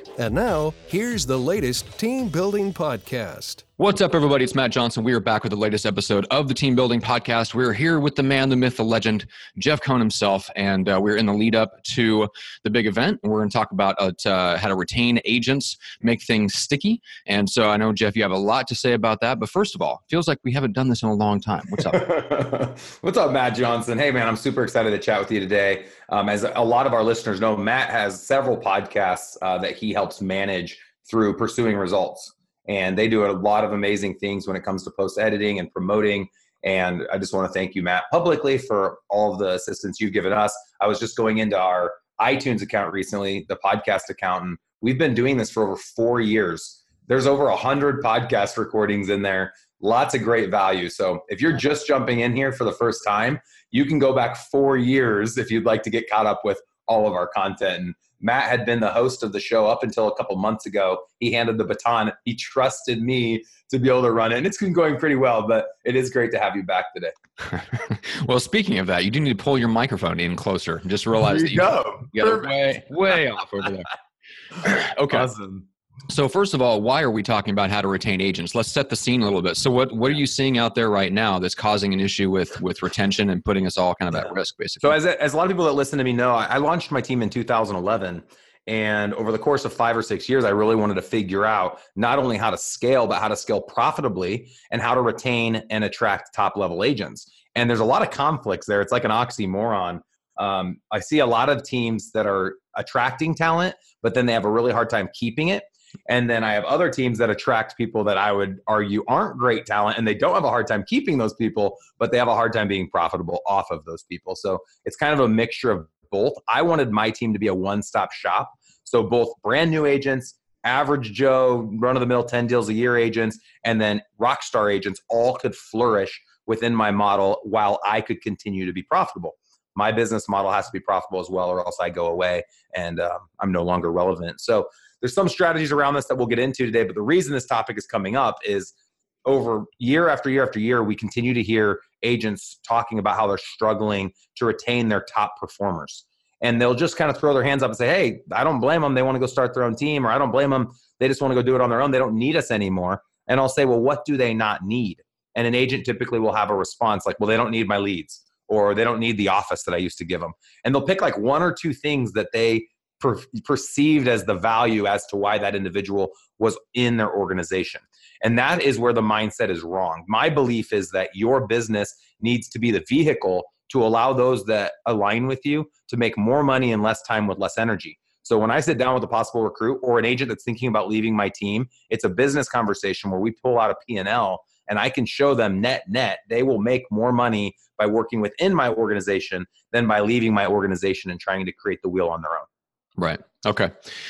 And now, here's the latest team building podcast. What's up, everybody? It's Matt Johnson. We are back with the latest episode of the Team Building Podcast. We're here with the man, the myth, the legend, Jeff Cohn himself, and uh, we're in the lead up to the big event. We're going to talk about uh, how to retain agents, make things sticky. And so I know, Jeff, you have a lot to say about that. But first of all, feels like we haven't done this in a long time. What's up? What's up, Matt Johnson? Hey, man, I'm super excited to chat with you today. Um, as a lot of our listeners know, Matt has several podcasts uh, that he helps manage through pursuing results and they do a lot of amazing things when it comes to post editing and promoting. And i just want to thank you matt publicly for all of the assistance you've given us. I was just going into our itunes account recently the podcast account and we've been doing this for over four years. There's over a hundred podcast recordings in there. Lots of great value. So if you're just jumping in here for the first time you can go back four years if you'd like to get caught up with all of our content and Matt had been the host of the show up until a couple months ago. He handed the baton. He trusted me to be able to run it. And it's been going pretty well, but it is great to have you back today. well, speaking of that, you do need to pull your microphone in closer. Just realize that you, go. you way, way off over there. okay. Awesome. So first of all, why are we talking about how to retain agents? Let's set the scene a little bit. So what what are you seeing out there right now that's causing an issue with with retention and putting us all kind of at risk, basically? So as a, as a lot of people that listen to me know, I launched my team in 2011. And over the course of five or six years, I really wanted to figure out not only how to scale, but how to scale profitably and how to retain and attract top level agents. And there's a lot of conflicts there. It's like an oxymoron. Um, I see a lot of teams that are attracting talent, but then they have a really hard time keeping it. And then I have other teams that attract people that I would argue aren't great talent and they don't have a hard time keeping those people, but they have a hard time being profitable off of those people. So it's kind of a mixture of both. I wanted my team to be a one stop shop. So both brand new agents, average Joe, run of the mill 10 deals a year agents, and then rock star agents all could flourish within my model while I could continue to be profitable. My business model has to be profitable as well, or else I go away and um, I'm no longer relevant. So there's some strategies around this that we'll get into today, but the reason this topic is coming up is over year after year after year, we continue to hear agents talking about how they're struggling to retain their top performers. And they'll just kind of throw their hands up and say, Hey, I don't blame them. They want to go start their own team, or I don't blame them. They just want to go do it on their own. They don't need us anymore. And I'll say, Well, what do they not need? And an agent typically will have a response like, Well, they don't need my leads, or they don't need the office that I used to give them. And they'll pick like one or two things that they per- perceived as the value as to why that individual was in their organization. And that is where the mindset is wrong. My belief is that your business needs to be the vehicle to allow those that align with you to make more money in less time with less energy. So when I sit down with a possible recruit or an agent that's thinking about leaving my team, it's a business conversation where we pull out a P&L and I can show them net net they will make more money by working within my organization than by leaving my organization and trying to create the wheel on their own. Right. Okay.